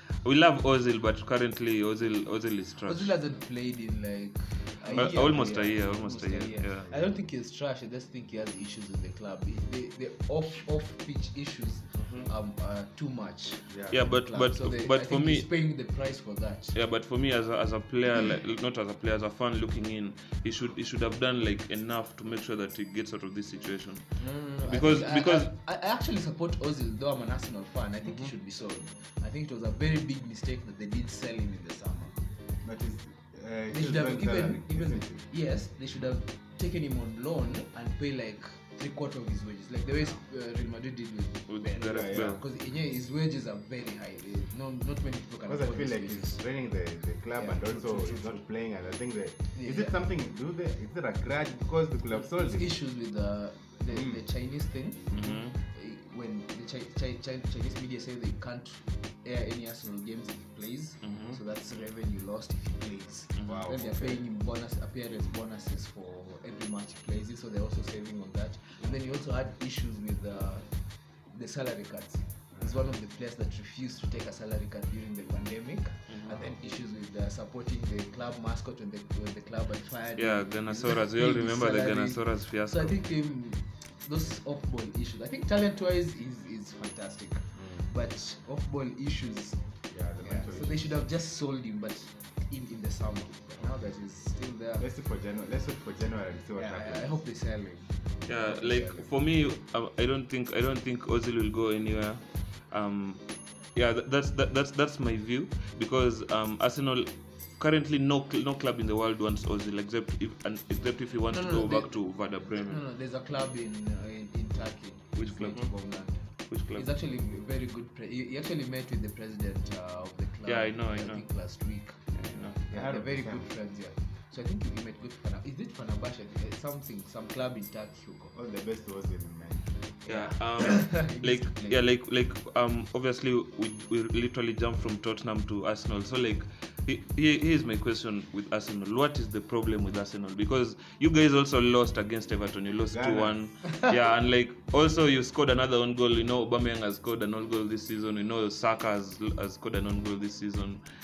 we love Ozil, but currently Ozil Ozil is trash. Ozil hasn't played in like a Uh, year, almost a yeah. year, almost a year, yeah. I don't think he's trash. I just think he has issues with the club. The, the off off pitch issues um, are too much. yeah. yeah, Mm-hmm. but Club. but So they- I but for think me, he's paying the price for that. Yeah, but for me as a, as a player, like, not as a player, as a fan looking in, he should he should have done like enough to make sure that he gets out of this situation. I Because think- I- because I, I actually support Ozil, though I'm an Arsenal fan. I think he should be sold. I think it was a very big mistake that they didn't sell him in the summer. That is, uh, They should have Killzone even Zara, even isn't it? yes, they should have taken him on loan and pay like three quarter of his wages, like the way uh, Real Madrid did with With Gareth Bale. Because his wages are very high. They- No, not many people can. Because I afford feel his like wages. he's training the, the club Yeah, and true, also true, true, he's not playing. And I think that Yeah, is yeah. it something do they is there a grudge because they could have sold him? issues with the the, the Chinese thing. Mm-hmm. Eh, When the Chi- Chi- Chi- Chinese media say they can't air any Arsenal games if he plays, so that's revenue lost if he plays. Wow, Then they're paying him bonus appearance bonuses for every match he plays, in, so they're also saving on that. And then you also had issues with uh, the salary cuts. He's one of the players that refused to take a salary cut during the pandemic, and then issues with uh, supporting the club mascot when the, when the club had fired. Yeah, him. Ganasoras. We all His remember the salary. Ganasoras So I fiasco. think um, those off-ball issues. I think talent-wise is is fantastic, Mm. but off-ball issues. Yeah, the Yeah, mental so they should have just sold him, but in in the summer. But now that he's still there, Let's see for January. Let's wait for January and see what yeah, I, I happens. hope they sell him. Yeah, like for me, I, I don't think I don't think Ozil will go anywhere. Um, yeah, that, that's that, that's that's my view because um, Arsenal currently no cl- no club in the world wants Ozil except if and except if he wants No, to no, go no, back they- to Werder Bremen, No, no, there's a club in uh, in, in Turkey. Mm-hmm. Which It's club? named Bogdan. which club? He's actually a very good. Pre- he he actually met with the president uh, of the club. Yeah, I know, I know. think last week. No. Yeah, they're very good 100%. friends. Yeah. So I think he met good. Fana- is it Fenerbahce? I think, uh, Something, some club in Turkey. Huko. All the best was in man. yeah um like yeah like like um obviously we, we literally jump from tottenham to arsenal so like he- he- here's my question with arsenal what is the problem with arsenal because you guys also lost against everton you lost Ghana. 2-1 yeah and like also you scored another own goal you know Aubameyang has scored an own goal this season you know saka has, has scored an own goal this season